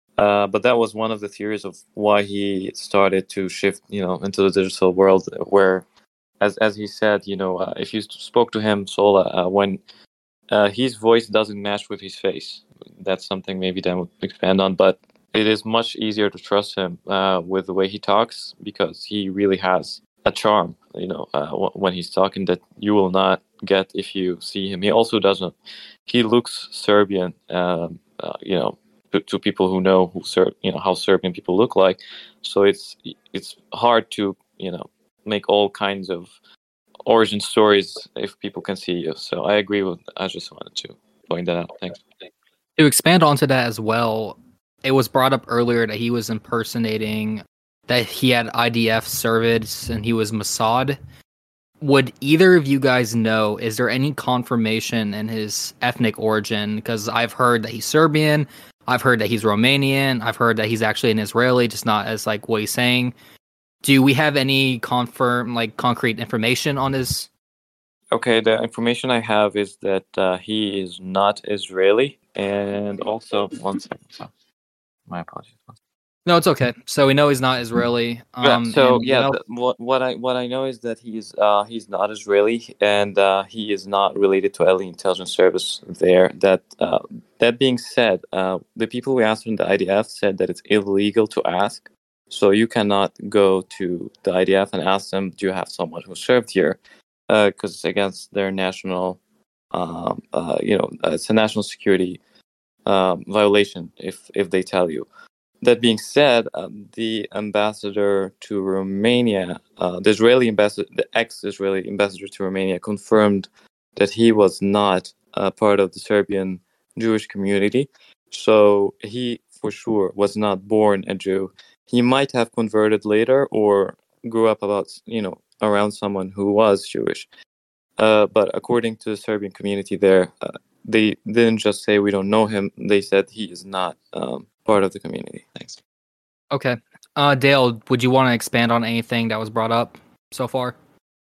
Uh, but that was one of the theories of why he started to shift, you know, into the digital world, where, as as he said, you know, uh, if you spoke to him, Sola, uh, when uh, his voice doesn't match with his face, that's something maybe Dan would expand on. But it is much easier to trust him uh, with the way he talks because he really has a charm, you know, uh, when he's talking that you will not get if you see him. He also doesn't. He looks Serbian, um, uh, you know, to, to, people who know who Ser- you know how Serbian people look like. So it's it's hard to you know make all kinds of origin stories if people can see you. So I agree with. I just wanted to point that out. Thanks. To expand onto that as well, it was brought up earlier that he was impersonating that he had IDF service and he was Mossad. Would either of you guys know? Is there any confirmation in his ethnic origin? Because I've heard that he's Serbian. I've heard that he's Romanian. I've heard that he's actually an Israeli, just not as like what he's saying. Do we have any confirm like concrete information on his? Okay, the information I have is that uh, he is not Israeli, and also one second. My apologies. No, it's okay. So we know he's not Israeli. Um, yeah, so yeah, know... what what I what I know is that he's uh, he's not Israeli and uh, he is not related to any intelligence service there. That uh, that being said, uh, the people we asked from the IDF said that it's illegal to ask. So you cannot go to the IDF and ask them, "Do you have someone who served here?" Because uh, it's against their national, um, uh, you know, it's a national security um, violation if if they tell you. That being said, um, the ambassador to Romania, uh, the Israeli ambassador, the ex-Israeli ambassador to Romania, confirmed that he was not a part of the Serbian Jewish community. So he, for sure, was not born a Jew. He might have converted later or grew up about, you know, around someone who was Jewish. Uh, but according to the Serbian community there, uh, they didn't just say we don't know him. They said he is not um, part of the community. Thanks. Okay. Uh, Dale, would you want to expand on anything that was brought up? so far?